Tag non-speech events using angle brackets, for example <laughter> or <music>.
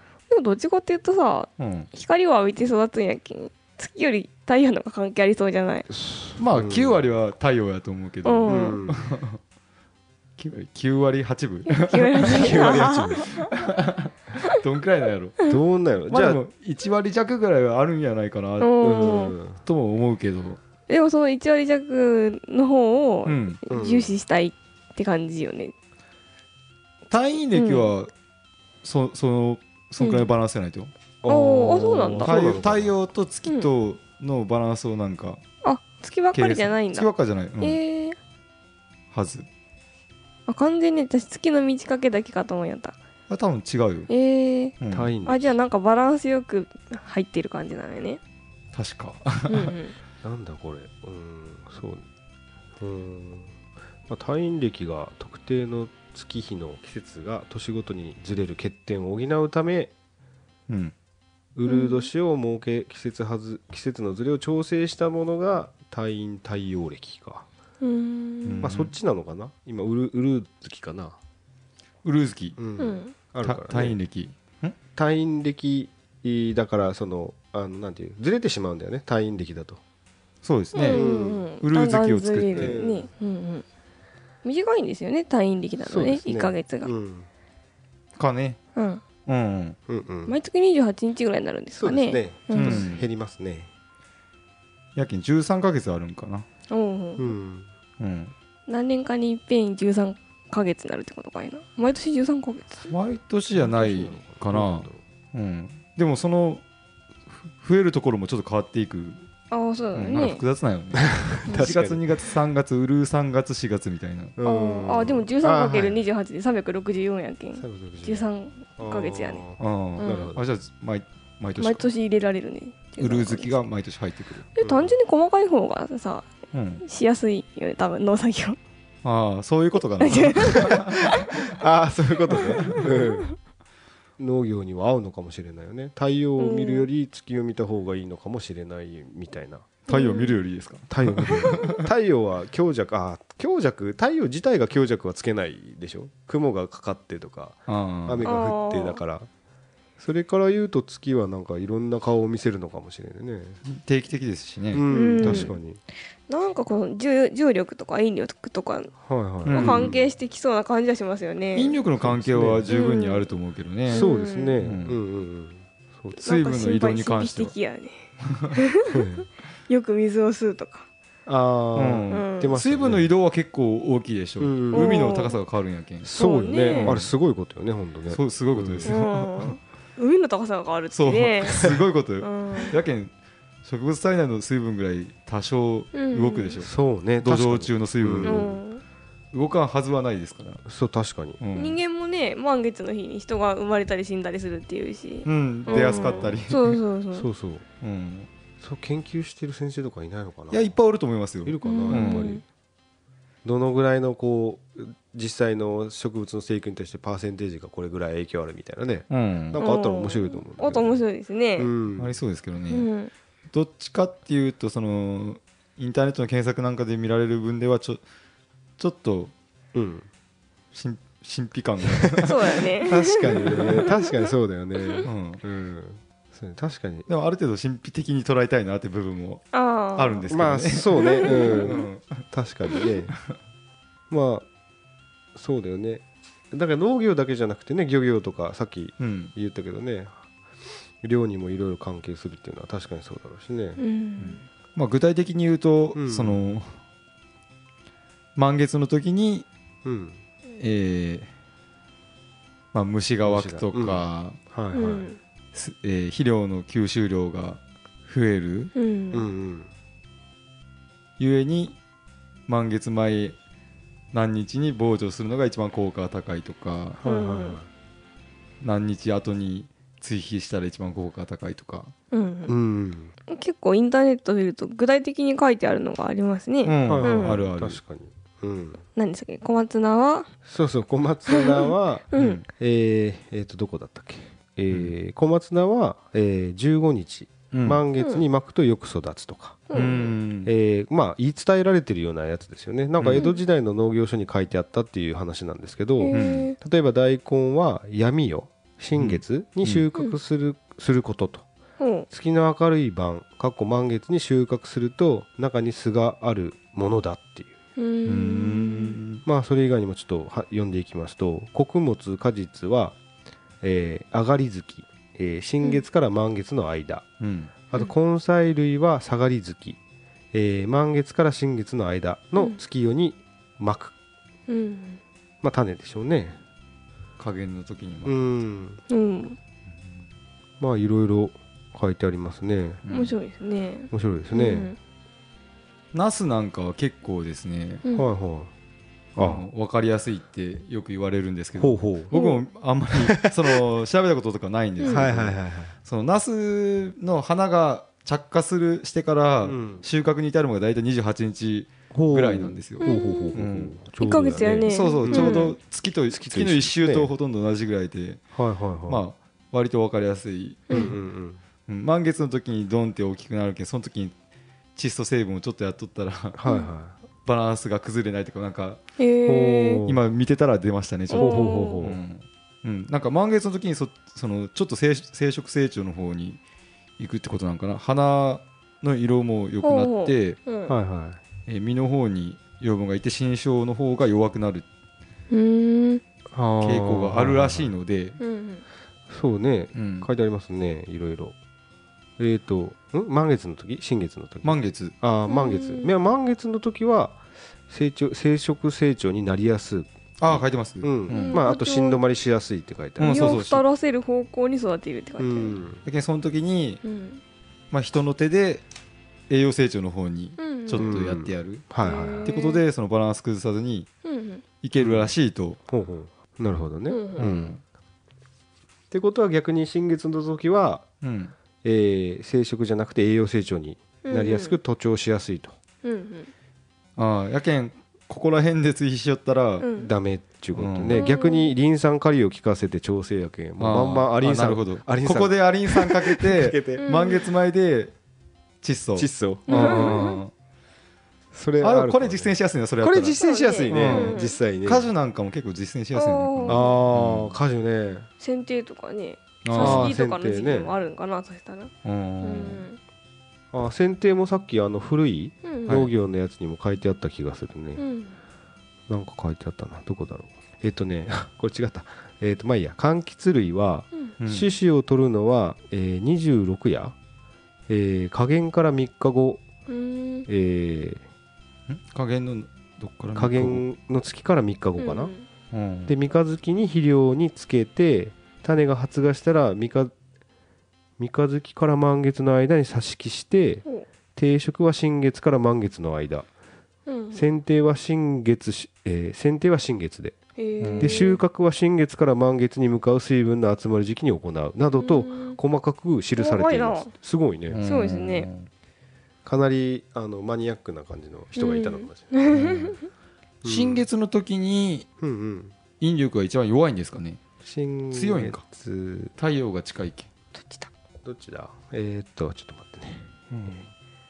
でもどっちかっていうとさうん、光を浴びて育つんやけん月より太陽の方が関係ありそうじゃない <laughs> まあうん9割は太陽やと思うけうど、うんん。九割9割8分9 <laughs> 割9割8どんくらいなんやろ分。どうなるじじゃゃああ、 1割弱ぐらいはあるんやないかなううんんとも思うけど、でもその1割弱の方をうん、重視したいって感じよね退院歴は、そそのそのくらいのバランスじゃないと、あーあそうなんだ太陽そう太陽と月とのバランスをなんかあ月ばっ計か算りじゃないんだ月ばっかりじゃない、うんえー、はずあ完全に私月の満ち欠けだけかと思いやったあ多分違うよ、えー、うん単位あじゃあなんかバランスよく入ってる感じなのよね確かうんうんなんだこれうんそううん、まあ、退院歴が特定の月日の季節が年ごとにずれる欠点を補うためうんウルー年を設け季節はず季節のずれを調整したものが退院太陽暦か、ううんんまあそっちなのかな今ウルウルー月かな、ウルーズキうんうんあるたから、退院ね、歴退院歴だからそのあのなんていうずれてしまうんだよね退院歴だとそうですね、うんうんウルーズキを作ってだんだんずれるねうんうん短いんですよね退院歴なそのうねですね1ヶ月がう、んかねうん、うんうんうん毎月28日ぐらいになるんですそかうでねすうねうんん減りますねやけん13ヶ月あるんかなうんうんうんうん何年かにいっぺん13ヶ月になるってことかいな毎年13ヶ月毎年じゃないかなどううんでもそのふ増えるところもちょっと変わっていく、ああそうだうね、んなんか複雑なんよね1確かに月2月3月うるう3月4月みたいなだあろうーあーでも 13×28 二で364やけん13ヶ月やねねあ、うんーなるほどあじゃあ毎毎年か毎年入れられるねうるう好きが毎年入ってくる、え単純に細かい方がさうん、しやすいよね多分農作業ああそういうことかなああそういう <laughs> ことねうん農業には合うのかもしれないよね太陽を見るより月を見た方がいいのかもしれないみたいな太陽見るよりですか太 <laughs> 陽見るより太陽は強弱あー強弱太陽自体が強弱はつけないでしょ雲がかかってとかああ雨が降ってだからそれから言うと月はなんかいろんな顔を見せるのかもしれないね。定期的ですしね、うん、うん確かに。なんかこの重重力とか引力とかはいうんは関係してきそうな感じはしますよね。引力の関係は十分にあると思うけどい。ね、そうですね。ううんんうんうん。そうです水分の移動に関してなはんか心配神秘的やね。ね。よく水を吸うとか。あうんあ、言ってましたね水分の移動は結構大きいでしょ、うん海の高さが変わるんやけんそうよそうね。ねあれすごいことよね、本当ね。そうすごいことですうよ、ん、海の高さが変わるっ <laughs> そてう、ね。すごいことうよんやけん植物体内の水分ぐらい多少動くでしょ、そうね。土確か壌に中の水分うで、ん動かんはずはないですから、そう確かに。うん人間もね満月の日に人が生まれたり死んだりするっていうし、うん、うん出やすかったり、そうそうそうそうそう。うん、そう研究してる先生とかいないのかな。いやいっぱいおると思いますよいるかうんなやっぱうり。どのぐらいのこう実際の植物の生育に対してパーセンテージがこれぐらい影響あるみたいなね。うんなんかあったら面白いと思うんだけどあと面白いですね、うんありそうですけどね、うんどっちかっていうとそのインターネットの検索なんかで見られる分ではちょちょっとうん。神神秘感が、そうだよね確かにね <laughs> 確かにそうだよねう、うんんそうね確かにでもある程度神秘的に捉えたいなって部分もあ <laughs> ああるんですけどね、まあそうねううんん確かにね <laughs> まあそうだよねだから農業だけじゃなくてね漁業とかさっきうん言ったけどね漁にもいろいろ関係するっていうのは確かにそうだろうしねうんまあ、具体的に言うと、うんその満月の時に、うんえーまあ、虫が湧くと虫か、はいはういんすえー肥料の吸収量が増えるううんんゆえに満月前何日に防除するのが一番効果が高いとかうんはいはいはい何日後に追肥したら一番効果が高いとか、ううんん結構インターネット見ると具体的に書いてあるのがありますね、うんはいはいはいあるある確かにうん何でしたっけ小松菜はそうそう小松菜はうん、えーえーとどこだったっけえー小松菜はえー15日うん満月に巻くとよく育つとか、うんうんえーまあ、言い伝えられてるようなやつですよねなんか江戸時代の農業書に書いてあったっていう話なんですけど、へー例えば大根は闇夜新月に収穫する,、することとほ月の明るい晩かっこ満月に収穫すると中に巣があるものだっていううううんんまあそれ以外にもちょっとは読んでいきますと穀物果実は、えー上がり月、えー新月から満月の間、うんあうとん根菜類は下がり月、えー満月から新月の間の月夜にまく、うんまあ種でしょうね加減の時にも、うんうんまあいろいろ書いてありますねうん面白いですね面白いですね、ナスなんかは結構ですね、うんうんはいはいああの分かりやすいってよく言われるんですけほうどほう僕もあんまりそ <laughs> の調べたこととかないんですけど、はいそのナスの花が着火するしてからうん収穫に至るまで大体28日ほうぐらいなんですよ、ほうほうほうほううんちょうどだ一ヶ月やねそうそう、うんちょうど月と月月と一緒の1周とほとんど同じぐらいで、はいはいはいまあ割と分かりやすい、うんうんうんうん満月の時にドンって大きくなるけどその時に窒素成分をちょっとやっとったら <laughs> はいはバランスが崩れないとかなんかへほえう今見てたら出ましたねちいょっほとうほうほうほううんうん、なんか満月の時にそそのちょっと生生殖成長の方に行くってことなんかな花の色も良くなって、うんはいはえー実の方に養分がいて新生の方が弱くなるうーんい傾傾向があるらしいのので、うんそうねうん書いてありますねいろいろえっ、とん満月の時新月の時満月あー満月ういんや満月の時は成長生殖成長になりやすい、ああ書いてます、うだんうんまあ、あとしんどまりしやすいって書いてあうんる身そうをそう太らせる方向に育てるって書いてあうるんけどその時に、うんまあ、人の手で栄養成長の方にうんちょっとやってやる、っはいはいはいてことでそのバランス崩さずにうんいけるらしいと、ほうほうなるほどね、うっんんてことは逆に新月の時は、うんえー生殖じゃなくて栄養成長になりやすく徒長しやすいと、うんああやけんここら辺で追肥しよったら、うんうんダメっていうことね、うん逆にリン酸カリを効かせて調整薬あもあうまんまアリンあな酸るほどアリンこ酸こでアリン酸かけ <laughs> かけててうん満月前で窒素窒素うんうんそれああでもるこかれもね実践しやすいなそれやっこたれら実践しやすいね、うん実際ね果樹なんかも結構実践しやすいのかおなーああ果樹ね剪定とかねあー挿し木とかの時期剪定ねもあるのかな、そしたら。ううんん。あ剪定もさっきあの古いうん。農業のやつにも書いてあった気がするね、うん。なんか書いてあったなどこだろうえっ、とね <laughs> これ違ったえっ、とまあいいや柑橘類はうん。うん種子を取るのは、えー26夜、えー加減から3日後、うん。えん加減のどっから見ー加る減の月から3日後かな、うんうんで三日月に肥料につけて種が発芽したら三日三日月から満月の間に挿し木してほう定食は新月から満月の間うん剪定は新月し、えー剪定は新月でへーで収穫は新月から満月に向かう水分の集まる時期に行うなどとうん細かく記されていま怖いすなすごいね、んそうですねかなりあのマニアックな感じの人がいたのかもしれない、うん <laughs> 新月の時にうんうん引力が一番弱いんですかね新月強いんか太陽が近いけんどっちだどっちだえー、っとちょっと待ってね